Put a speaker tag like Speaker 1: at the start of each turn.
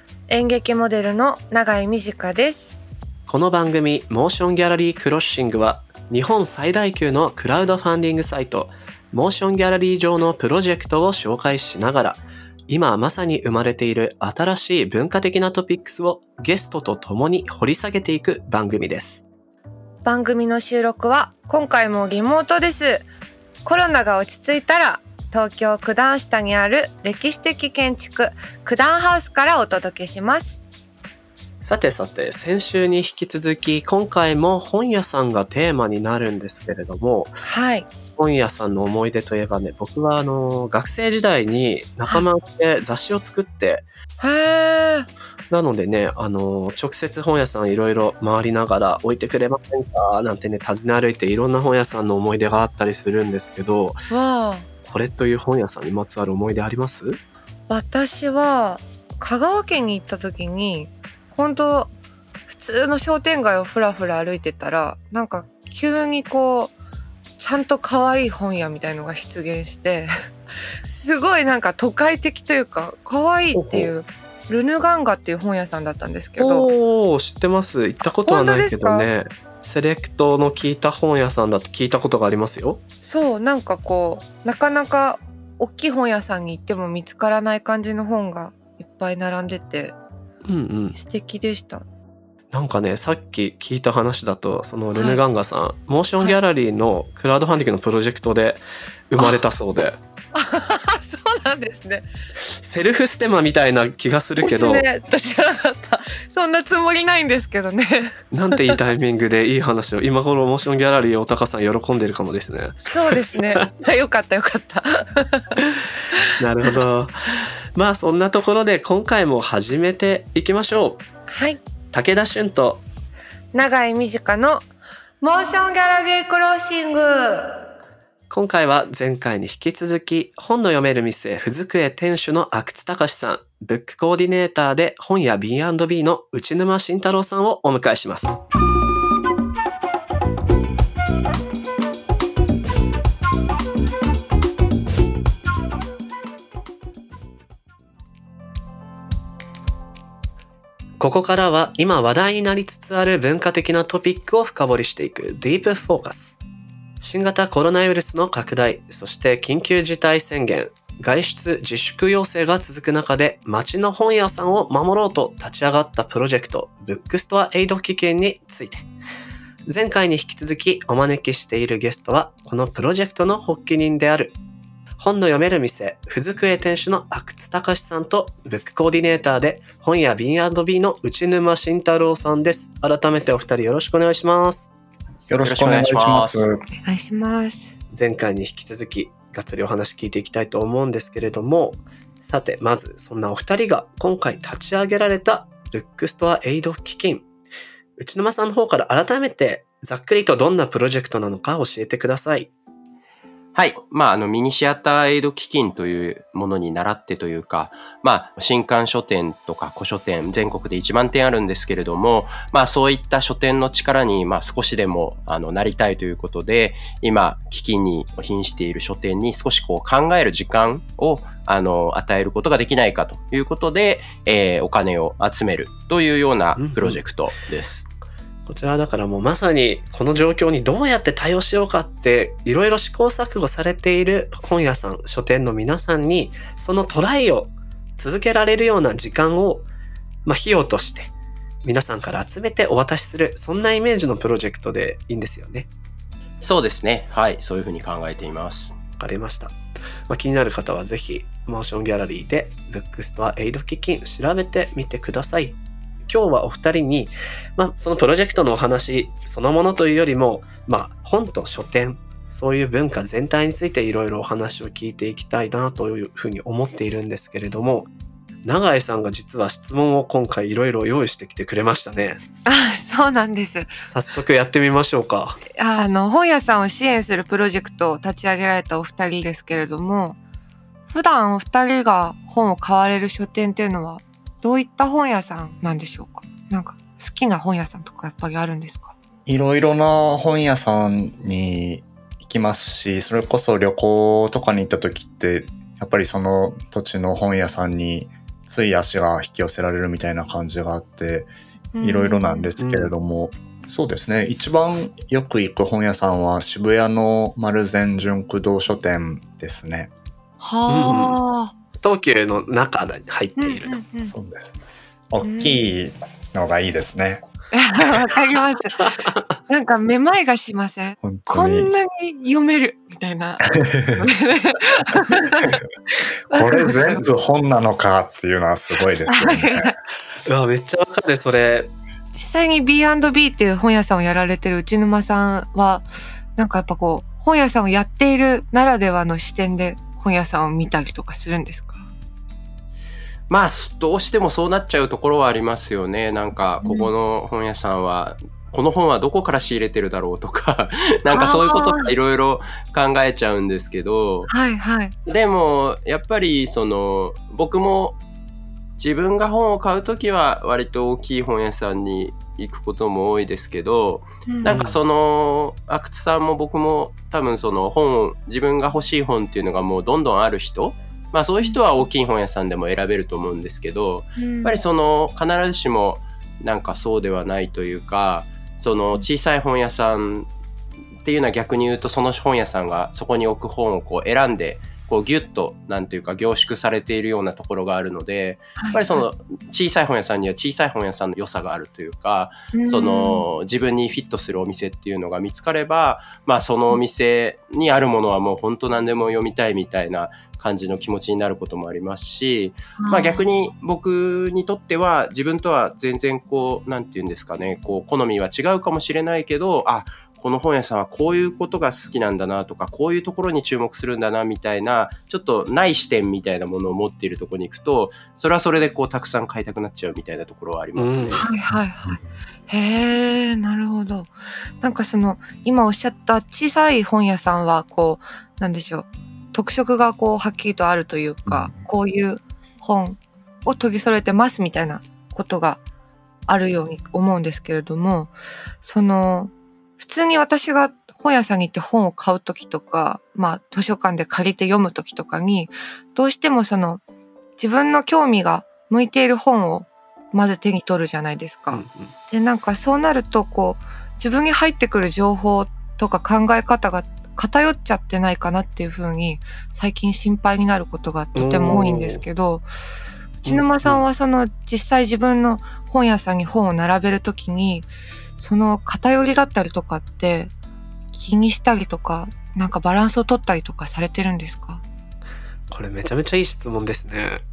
Speaker 1: 演劇モデルの永井美智香です。
Speaker 2: この番組モーションギャラリークロッシングは日本最大級のクラウドファンディングサイトモーションギャラリー上のプロジェクトを紹介しながら今まさに生まれている新しい文化的なトピックスをゲストと共に掘り下げていく番組です。
Speaker 1: 番組の収録は今回もリモートです。コロナが落ち着いたら東京九段下にある歴史的建築九段ハウスからお届けします。
Speaker 2: さてさて先週に引き続き今回も本屋さんがテーマになるんですけれども
Speaker 1: はい。
Speaker 2: 本屋さんの思い出といえばね僕はあの学生時代に仲間で雑誌を作って、
Speaker 1: へえ
Speaker 2: なのでねあの直接本屋さんいろいろ回りながら置いてくれませんか？なんてね訪ね歩いていろんな本屋さんの思い出があったりするんですけど
Speaker 1: わあ
Speaker 2: これという本屋さんにまつわる思い出あります？
Speaker 1: 私は香川県に行った時に本当普通の商店街をふらふら歩いてたらなんか急にこうちゃんと可愛い本屋みたいのが出現して すごいなんか都会的というか可愛いっていうルヌガンガっていう本屋さんだったんですけど。
Speaker 2: おお知ってます。行ったことはないけどねセレクトの聞いた本屋さんだって聞いたことがありますよ
Speaker 1: そうなんかこうなかなか大きい本屋さんに行っても見つからない感じの本がいっぱい並んでて
Speaker 2: うんうん
Speaker 1: 素敵でした。
Speaker 2: なんかねさっき聞いた話だとそのルネガンガさん、モーションギャラリーのクラウドファンディングのプロジェクトで生まれたそうで
Speaker 1: そうなんですね。
Speaker 2: セルフステマみたいな気がするけど、
Speaker 1: ね、私知らなかった。そんなつもりないんですけどね。
Speaker 2: なんていいタイミングでいい話を今頃モーションギャラリーおたかさん喜んでるかもですね
Speaker 1: そうですね。あよかったよかった。
Speaker 2: なるほどまあそんなところで今回も始めていきましょう
Speaker 1: はい。
Speaker 2: 武田俊と
Speaker 1: 長井美智香のモーションギャラリークロッシング。
Speaker 2: 今回は前回に引き続き本の読める店ふずくえ店主の阿久津隆さんブックコーディネーターで本屋 B&B の内沼慎太郎さんをお迎えします。ここからは今話題になりつつある文化的なトピックを深掘りしていくディープフォーカス。新型コロナウイルスの拡大、そして緊急事態宣言、外出自粛要請が続く中で街の本屋さんを守ろうと立ち上がったプロジェクト、ブックストアエイド基金について。前回に引き続きお招きしているゲストは、このプロジェクトの発起人である、本の読める店、ふずくえ店主の阿久津隆さんと、ブックコーディネーターで本屋 B&B の内沼慎太郎さんです。改めてお二人よろしくお願いします。
Speaker 3: よろしくお願いします。
Speaker 1: お願いします。
Speaker 2: 前回に引き続きがっつりお話聞いていきたいと思うんですけれどもさてまずそんなお二人が今回立ち上げられたブックストアエイド基金内沼さんの方から改めてざっくりとどんなプロジェクトなのか教えてください
Speaker 3: はい。まあ、あの、ミニシアターエイド基金というものに倣ってというか、まあ、新刊書店とか古書店、全国で1万店あるんですけれども、まあ、そういった書店の力に、まあ、少しでも、あの、なりたいということで、今、基金に瀕している書店に少しこう考える時間を、あの、与えることができないかということで、えーお金を集めるというようなプロジェクトです。
Speaker 2: こちらだからもうまさにこの状況にどうやって対応しようかっていろいろ試行錯誤されている本屋さん書店の皆さんにそのトライを続けられるような時間を、まあ、費用として皆さんから集めてお渡しするそんなイメージのプロジェクトでいいんですよね。
Speaker 3: そうですね。はい。そういうふうに考えています。
Speaker 2: わかりました。まあ、気になる方はぜひモーションギャラリーでブックストアエイド基金調べてみてください。今日はお二人に、まあ、そのプロジェクトのお話そのものというよりも、まあ、本と書店そういう文化全体についていろいろお話を聞いていきたいなというふうに思っているんですけれども永井さんが実は質問を今回いろいろ用意してきてくれましたね。
Speaker 1: あ、そうなんです。
Speaker 2: 早速やってみましょうか。
Speaker 1: あの本屋さんを支援するプロジェクトを立ち上げられたお二人ですけれども、普段お二人が本を買われる書店っていうのはどういった本屋さんなんでしょうか？なんか好きな本屋さんとかやっぱりあるんですか？
Speaker 4: いろいろな本屋さんに行きますし、それこそ旅行とかに行った時って、やっぱりその土地の本屋さんについ足が引き寄せられるみたいな感じがあっていろいろなんですけれども、そうですね一番よく行く本屋さんは渋谷の丸善純駆動書店ですね。
Speaker 1: はあ。
Speaker 2: 東急の中に入っていると。
Speaker 1: うんうんうん
Speaker 4: そうです大きいのがいいですね。
Speaker 1: わかります。なんかめまいがしません？こんなに読めるみたいな。
Speaker 4: これ全部本なのかっていうのはすごいですよね。
Speaker 2: うわ、めっちゃわかる、それ。
Speaker 1: 実際に B&B っていう本屋さんをやられてる内沼さんはなんかやっぱこう本屋さんをやっているならではの視点で本屋さんを見たりとかするんですか？
Speaker 3: まあ、どうしてもそうなっちゃうところはありますよね。なんか、ここの本屋さんは、この本はどこから仕入れてるだろうとか、なんかそういうこといろいろ考えちゃうんですけど、
Speaker 1: はいはい。
Speaker 3: でも、やっぱり、その、僕も自分が本を買うときは割と大きい本屋さんに行くことも多いですけど、なんかその、阿久津さんも僕も多分その本、自分が欲しい本っていうのがもうどんどんある人まあそういう人は大きい本屋さんでも選べると思うんですけど、
Speaker 1: や
Speaker 3: やっぱりその必ずしもなんかそうではないというか、その小さい本屋さんっていうのは逆に言うとその本屋さんがそこに置く本をこう選んで、こうギュッとなんていうか凝縮されているようなところがあるので、やっぱりその小さい本屋さんには小さい本屋さんの良さがあるというか、その自分にフィットするお店っていうのが見つかれば、まあそのお店にあるものはもう本当何でも読みたいみたいな感じの気持ちになることもありますし、まあ逆に僕にとっては自分とは全然こう、なんて言うんですかね、こう好みは違うかもしれないけど、あ、この本屋さんはこういうことが好きなんだなとか、こういうところに注目するんだなみたいな、ちょっとない視点みたいなものを持っているところに行くと、それはそれでこうたくさん買いたくなっちゃうみたいなところはありますね。
Speaker 2: うん
Speaker 1: はいはいはい。へえ、なるほど。なんかその今おっしゃった小さい本屋さんはこうなんでしょう特色がこうはっきりとあるというか、こういう本を取り揃えてますみたいなことがあるように思うんですけれども、その普通に私が本屋さんに行って本を買うときとか、まあ図書館で借りて読むときとかに、どうしてもその自分の興味が向いている本をまず手に取るじゃないですか。
Speaker 2: うんうん
Speaker 1: でなんかそうなるとこう自分に入ってくる情報とか考え方が偏っちゃってないかなっていうふうに最近心配になることがとても多いんですけど内沼さんはその実際自分の本屋さんに本を並べるときにその偏りだったりとかって気にしたりとかなんかバランスを取ったりとかされてるんですか？
Speaker 2: これめちゃめちゃいい質問ですね。